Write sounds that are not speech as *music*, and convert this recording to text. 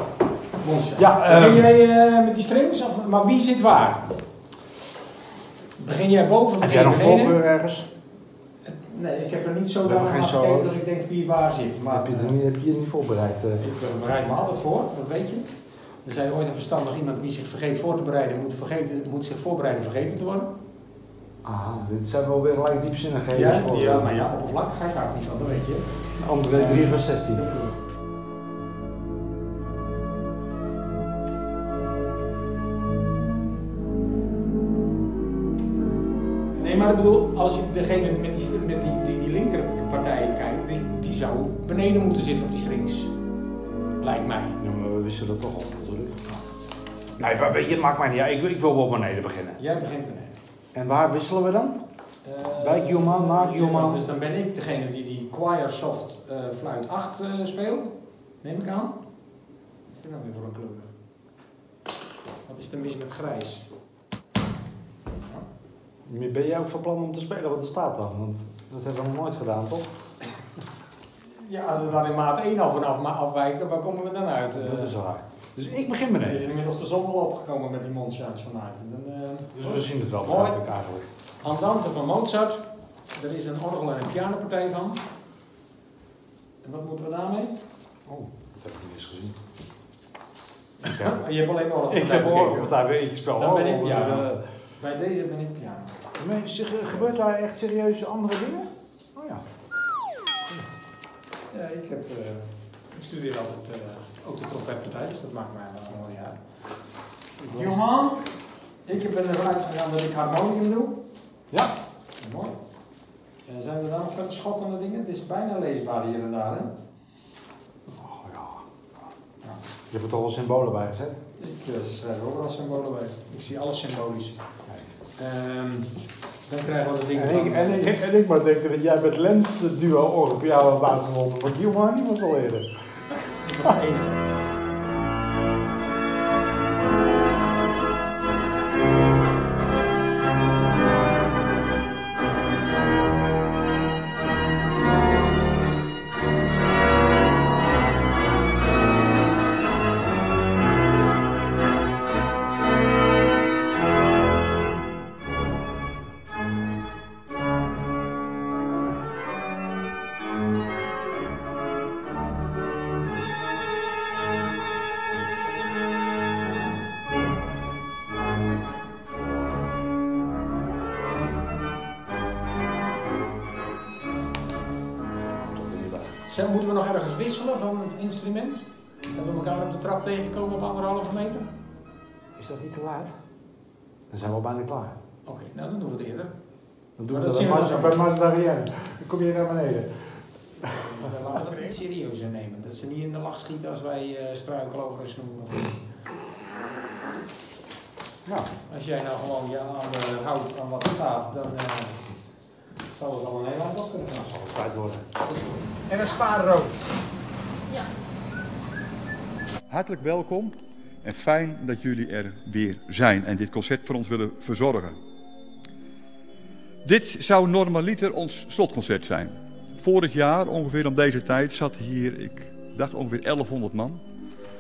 Monsja. Ja, Begin eh, jij eh, met die strings? Of, maar wie zit waar? Begin jij boven of Heb jij nog voorkeur ergens? Nee, ik heb er niet zo naar gekeken dat ik denk wie waar zit. Maar heb, je er niet, heb je je niet voorbereid? eh? ik eh, bereid me altijd voor, dat weet je. Er zei ooit een verstandig iemand wie zich vergeet voor te bereiden, moet, vergeten, moet zich voorbereiden vergeten te worden. Ah, dit zijn wel weer gelijk diepzinnigheden Ja, voor ja, eh, maar ja, oppervlakkigheid hou ik niet van, dat weet je. André 3 vers 16. Nee, maar ik bedoel, als je degene met die, met die, die, die linkerpartij kijkt, die, die zou beneden moeten zitten op die strings. Lijkt mij. Ja, maar we wisselen toch al natuurlijk. Nee, maar weet je, het maakt mij niet uit. Ik, ik wil wel beneden beginnen. Jij begint beneden. En waar wisselen we dan? Eh, Bij na Guillaume. Dus dan ben ik degene die die choir soft eh, fluit 8 eh, speelt, neem ik aan. Wat is dit nou weer voor een kleur? Wat is er mis met grijs? Ben jij ook van plan om te spelen wat er staat dan? Want dat hebben we nog nooit gedaan, toch? Ja, als we daar in maat 1 al vanaf afwijken, waar komen we dan uit? eh? Dat is waar. Dus ik begin Er is beneden. inmiddels de zon al opgekomen met die Mondschaats vanuit. Eh, Dus we zien het wel, Mooi. begrijp ik eigenlijk. Andante van Mozart. Er is een orgel en een pianopartij van. En wat moeten we daarmee? Oh, dat heb ik niet eens gezien. *laughs* Je hebt alleen orgel. Ik heb gehoord, want daar ben ik spel Dan ben ik oh, piano. eh, Bij deze ben ik piano. maar zeg, Gebeurt daar echt serieus andere dingen? Oh ja. Ja, ik, heb, eh, ik studeer altijd eh, ook de trompetpartij, dus dat maakt mij wel mooi uit. Johan, ik ben ervan uitgegaan dat ik harmonium doe. Ja. Mooi. En zijn er dan nog verder schottende dingen? Het is bijna leesbaar hier en daar, hè? Oh ja. Ja. Je hebt er toch wel symbolen bij gezet? Ik uh, schrijf overal symbolen bij. Ik zie alles symbolisch. Ehm, dan krijgen we de dingen En ik, en, ik, en ik maar denken dat jij met Lens het duo orgel piano hebt uitgevonden. Maar Guillaume die was al eerder. Ik was de enige. Zo, moeten we nog ergens wisselen van een instrument? Dat we elkaar op de trap tegenkomen op anderhalve meter? Is dat niet te laat? Dan zijn we al bijna klaar. Oké, nou dan doen we het eerder. Dan doen Maar we dat dat bij bij Masdarien. Dan kom je naar beneden. Dan laten we dat niet serieus nemen. Dat ze niet in de lach schieten als wij eh, struikelen over een snoer. Ja. Als jij nou gewoon je aan houdt aan wat er staat, dan eh, zal het heel eind op kunnen gaan. Zal het tijd worden. En een spaarrood. Hartelijk welkom en fijn dat jullie er weer zijn en dit concert voor ons willen verzorgen. Dit zou normaliter ons slotconcert zijn. Vorig jaar, ongeveer om deze tijd, zat hier, ik dacht ongeveer 1100 man.